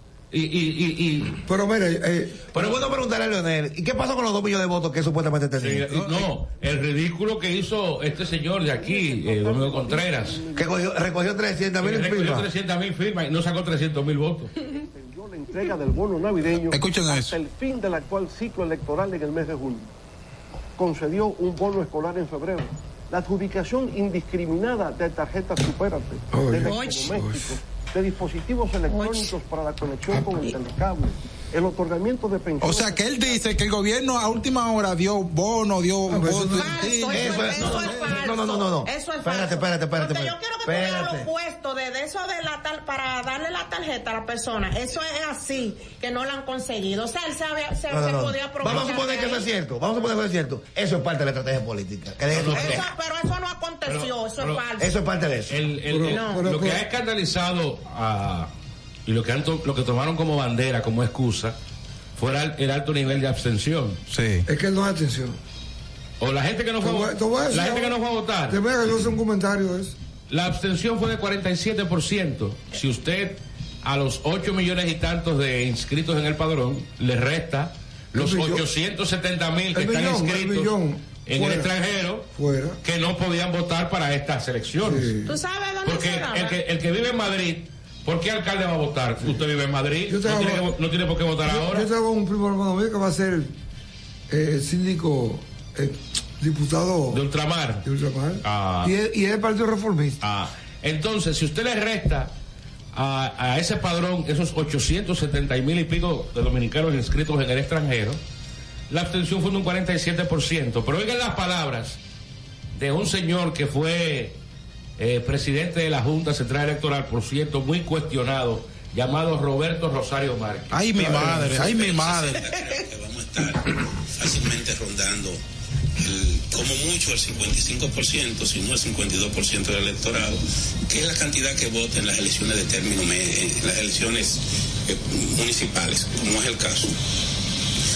Y, y, y, y- Pero mira, eh, Pero es bueno preguntarle a Leonel, ¿y qué pasó con los dos millones de votos que él supuestamente tenía? y- Eh, no, eh. el ridículo que hizo este señor de aquí, eh, Domingo Contreras, Que cogió- recogió 300 que mil recogió firmas. 300 mil firmas y no sacó 300 mil votos. la entrega del bono navideño Escuchen eso. hasta el fin del actual ciclo electoral en el mes de junio. Concedió un bono escolar en febrero. La adjudicación indiscriminada de tarjetas Supérate, Oye. de Oye. electrodomésticos, de dispositivos electrónicos para la conexión con el telecable, el otorgamiento de O pensiones... sea que él dice que el gobierno a última hora dio bono, dio Ah, pues, voto. Falso, Sí, eso, eso es- es- eso no, es no, falso. no, no, no, no, no. Eso es Espérate, falso. espérate, espérate, Porque yo espérate. quiero que tú veas lo Espérate. opuesto de, de eso de la tal, para darle la tarjeta a la persona. Eso es así, que no la han conseguido. O sea, él sabe, se, No, no, se no. podía aprovechar. Vamos a suponer que de eso es ahí. cierto. Vamos a suponer que eso es cierto. Eso es parte de la estrategia política. Que deje- Eso- pero eso no aconteció, Pero- eso pero- es falso. Eso es parte de eso. El- el- el- No. lo que pero- ha escandalizado a- y lo que, han to- lo que tomaron como bandera, como excusa, fue el, al- el alto nivel de abstención. Sí. es que no es atención. O la gente que no fue, a Te vo- voy- te voy a decir la gente que ahora- no fue a votar. Te voy a hacer un comentario de eso. La abstención fue de 47%. Si usted a los 8 millones y tantos de inscritos en el padrón le resta los millón. 870 mil que El están millón, el inscritos millón. en el Fuera. extranjero Fuera. que no podían votar para estas elecciones. Sí. ¿Tú sabes dónde Porque se daba? el que, el que vive en Madrid, ¿por qué alcalde va a votar? Usted vive en Madrid, Yo no te tiene, hago- que- no tiene por qué votar ahora. Yo tengo un primo hermano mío que va a ser eh, síndico, eh, diputado de ultramar. de Ultramar. Ah. Y, es, y es del Partido Reformista. Ah, entonces, si usted le resta a, a ese padrón esos 870 y mil y pico de dominicanos inscritos en el extranjero, la abstención fue de un 47%. Pero oigan las palabras de un señor que fue eh, presidente de la Junta Central Electoral, por cierto, muy cuestionado, llamado Roberto Rosario Márquez. Ay, mi madre, ay, mi madre. que vamos a estar fácilmente rondando el- como mucho el 55%, si no el 52% del electorado, que es la cantidad que vota en las elecciones de término medio, en las elecciones eh, municipales, como es el caso.